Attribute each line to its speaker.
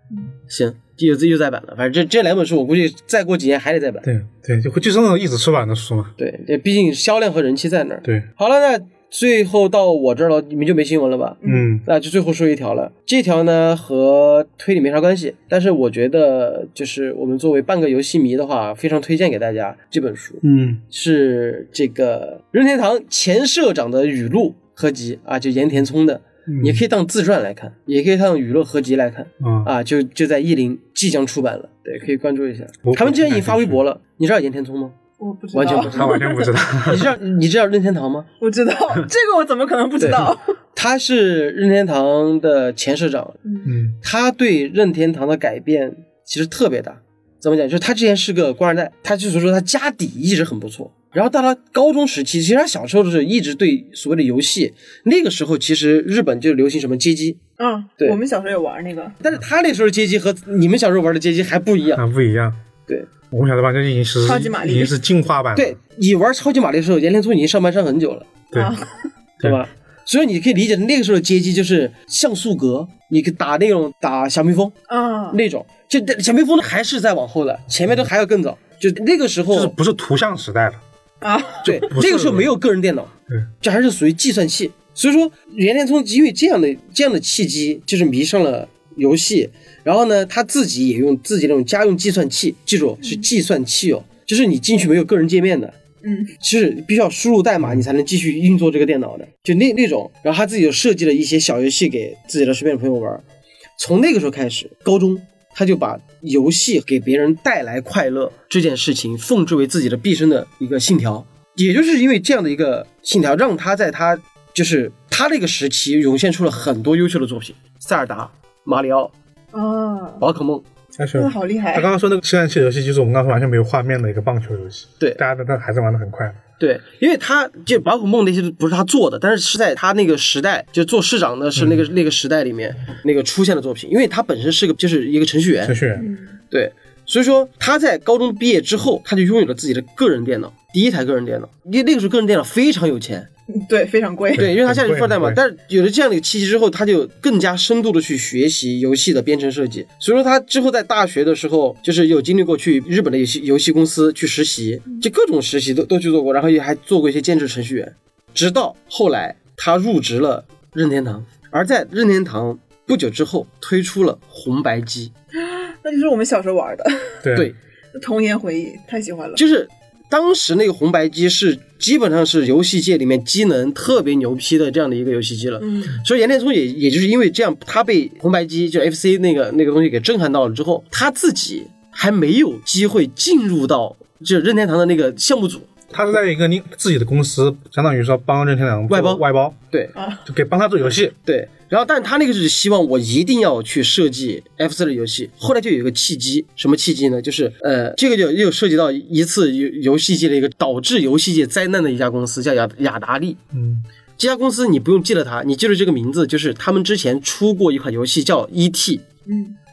Speaker 1: 行，又又再版了。反正这这两本书，我估计再过几年还得再版。
Speaker 2: 对对，就就是那种一直出版的书嘛。
Speaker 1: 对，这毕竟销量和人气在那儿。
Speaker 2: 对，
Speaker 1: 好了，那最后到我这儿了，你们就没新闻了吧？
Speaker 2: 嗯，
Speaker 1: 那就最后说一条了。这条呢和推理没啥关系，但是我觉得就是我们作为半个游戏迷的话，非常推荐给大家这本书，
Speaker 2: 嗯，
Speaker 1: 是这个任天堂前社长的语录合集啊，就盐田聪的，
Speaker 2: 嗯
Speaker 1: 也可以当自传来看，也可以当语录合集来看。
Speaker 2: 啊，
Speaker 1: 啊，就就在译林即将出版了，对，可以关注一下
Speaker 2: 我。
Speaker 1: 他们竟然已经发微博了，你知道盐田聪吗？
Speaker 3: 我不知
Speaker 1: 完全不
Speaker 3: 道
Speaker 1: 知，
Speaker 2: 他完全不知道。
Speaker 1: 你知道你知道任天堂吗？
Speaker 3: 我知道这个我怎么可能不知道？
Speaker 1: 他是任天堂的前社长，
Speaker 2: 嗯
Speaker 1: 他对任天堂的改变其实特别大。怎么讲？就是他之前是个官二代，他就是说他家底一直很不错。然后到他高中时期，其实他小时候的时候一直对所谓的游戏，那个时候其实日本就流行什么街机，
Speaker 3: 嗯，
Speaker 1: 对
Speaker 3: 我们小时候也玩那个，
Speaker 1: 但是他那时候的街机和你们小时候玩的街机还不一样。
Speaker 2: 啊，不一样。
Speaker 1: 对，
Speaker 2: 我们小的版就已经是
Speaker 3: 超级玛丽
Speaker 2: 已经是进化版了。
Speaker 1: 对，你玩超级玛丽的时候，岩田聪已经上班上很久了，
Speaker 2: 对
Speaker 3: 啊
Speaker 1: 对吧？所以你可以理解成那个时候的街机就是像素格，你可以打那种打小蜜蜂
Speaker 3: 啊，
Speaker 1: 那种，就小蜜蜂还是在往后的，前面都还要更早。就那个时候，
Speaker 2: 嗯就是不是图像时代了。
Speaker 3: 啊
Speaker 1: 对，
Speaker 2: 不是
Speaker 1: 那个时候没有个人电脑
Speaker 2: 对，
Speaker 1: 这还是属于计算器。所以说，袁天聪因为这样的这样的契机，就是迷上了游戏。然后呢，他自己也用自己那种家用计算器，记住
Speaker 2: 嗯
Speaker 1: 是计算器哦，就是你进去没有个人界面的，
Speaker 3: 嗯，
Speaker 1: 是必须要输入代码你才能继续运作这个电脑的，就那那种。然后他自己就设计了一些小游戏给自己的身边的朋友玩儿。从那个时候开始，高中他就把游戏给别人带来快乐这件事情奉之为自己的毕生的一个信条。也就是因为这样的一个信条，让他在他就是他那个时期涌现出了很多优秀的作品，《塞尔达》《马里奥》《
Speaker 3: 啊，
Speaker 1: 宝可梦》。
Speaker 2: 但是
Speaker 3: 真的好厉害
Speaker 2: 他刚刚说那个计算器游戏，就是我们刚才完全没有画面的一个棒球游戏，
Speaker 1: 对
Speaker 2: 大家但但还是玩的很快。
Speaker 1: 对，因为他就宝可梦那些都不是他做的，但是是在他那个时代，就做市长的是那个、
Speaker 2: 嗯
Speaker 1: 那个时代里面那个出现的作品，因为他本身是个就是一个程序员，
Speaker 2: 程序员，
Speaker 3: 嗯
Speaker 1: 对，所以说他在高中毕业之后，他就拥有了自己的个人电脑，第一台个人电脑。因为那个时候个人电脑非常有钱，
Speaker 3: 对，非常贵，
Speaker 1: 对，因为他家里
Speaker 2: 很
Speaker 1: 富
Speaker 2: 贵
Speaker 1: 二代嘛
Speaker 2: 很。贵
Speaker 1: 但是有了这样的一个契机之后，他就更加深度的去学习游戏的编程设计。所以说他之后在大学的时候，就是有经历过去日本的游戏游戏公司去实习，就各种实习都都去做过，然后也还做过一些兼职程序员。直到后来他入职了任天堂，而在任天堂不久之后推出了红白机。
Speaker 3: 那就是我们小时候玩的
Speaker 2: 对
Speaker 1: 对，
Speaker 3: 童年回忆，太喜欢了。
Speaker 1: 就是当时那个红白机是基本上是游戏界里面机能特别牛批的这样的一个游戏机了。
Speaker 3: 嗯，
Speaker 1: 所以严天聪也也就是因为这样，他被红白机就 FC 那个那个东西给震撼到了之后，他自己还没有机会进入到就任天堂的那个项目组。
Speaker 2: 他是在一个你自己的公司，相当于说帮任天堂做
Speaker 1: 外包
Speaker 2: 外包，
Speaker 1: 对
Speaker 2: 就给帮他做游戏。
Speaker 1: 对，然后但他那个是希望我一定要去设计 FC 的游戏。后来就有一个契机，什么契机呢？就是呃，这个就又涉及到一次游游戏界的一个导致游戏界灾难的一家公司，叫雅雅达利。
Speaker 2: 嗯，
Speaker 1: 这家公司你不用记得它，你记住这个名字，就是他们之前出过一款游戏叫 E.T。
Speaker 3: 嗯，